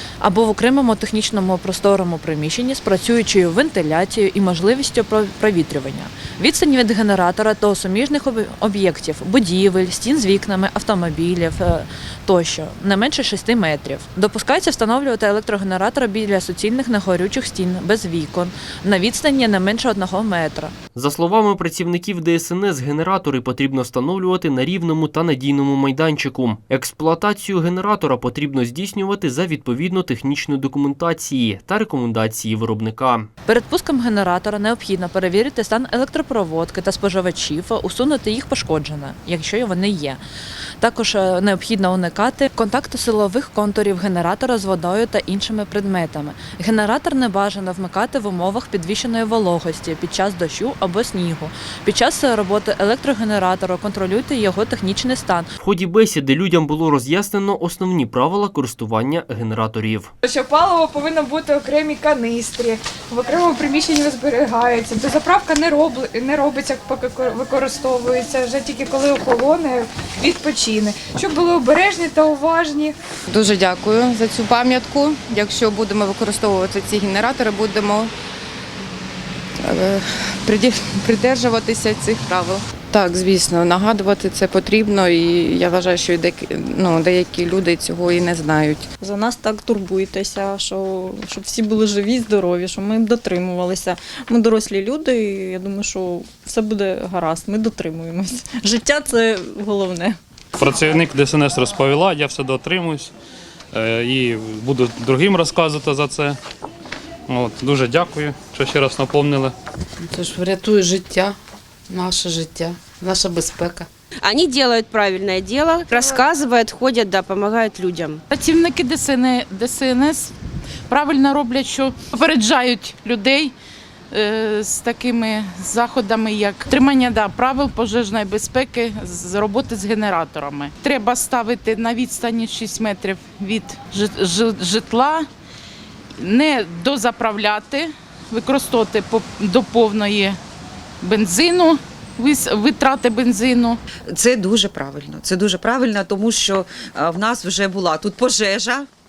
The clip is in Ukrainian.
Або в окремому технічному просторому приміщенні з працюючою вентиляцією і можливістю про- провітрювання. Відстань від генератора до суміжних об'єктів, будівель, стін з вікнами, автомобілів е, тощо не менше 6 метрів. Допускається встановлювати електрогенератор біля суцільних негорючих стін без вікон на відстані не менше 1 метра. За словами працівників ДСНС, генератори потрібно встановлювати на рівному та надійному майданчику. Експлуатацію генератора потрібно здійснювати за відповідно технічної документації та рекомендації виробника. Перед пуском генератора необхідно перевірити стан електропроводки та споживачів, усунути їх пошкодження, якщо вони є. Також е, необхідно уникати контакту силових контурів генератора з водою та іншими предметами. Генератор не бажано вмикати в умовах підвищеної вологості під час дощу або снігу. Під час роботи електрогенератора контролюйте його технічний стан. В ході бесіди людям було роз'яснено основні правила користування генераторів. Що паливо повинно бути в окремій канистрі, в окремому приміщенні зберігається. Дозаправка не роб... не робиться, поки використовується, вже тільки коли охолоне, відпочине. Щоб були обережні та уважні. Дуже дякую за цю пам'ятку. Якщо будемо використовувати ці генератори, будемо е, придержуватися цих правил. Так, звісно, нагадувати це потрібно, і я вважаю, що деякі, ну, деякі люди цього і не знають. За нас так турбуєтеся, що щоб всі були живі, здорові, щоб ми дотримувалися. Ми дорослі люди, і я думаю, що все буде гаразд. Ми дотримуємось. Життя це головне. Працівник ДСНС розповіла, я все дотримуюсь е, і буду другим розказувати за це. От, дуже дякую, що ще раз напомнили. Це ж врятує життя, наше життя, наша безпека. Они делают правильное дело, рассказывают, ходят, да, помогают людям. Працівники ДСНС правильно роблять, що попереджають людей е, з такими заходами, як тримання да, правил пожежної безпеки з роботи з генераторами. Треба ставити на відстані 6 метрів від житла, не дозаправляти, використовувати до повної бензину, витрати бензину. Це дуже правильно. Це дуже правильно, тому що е, в нас вже була тут пожежа.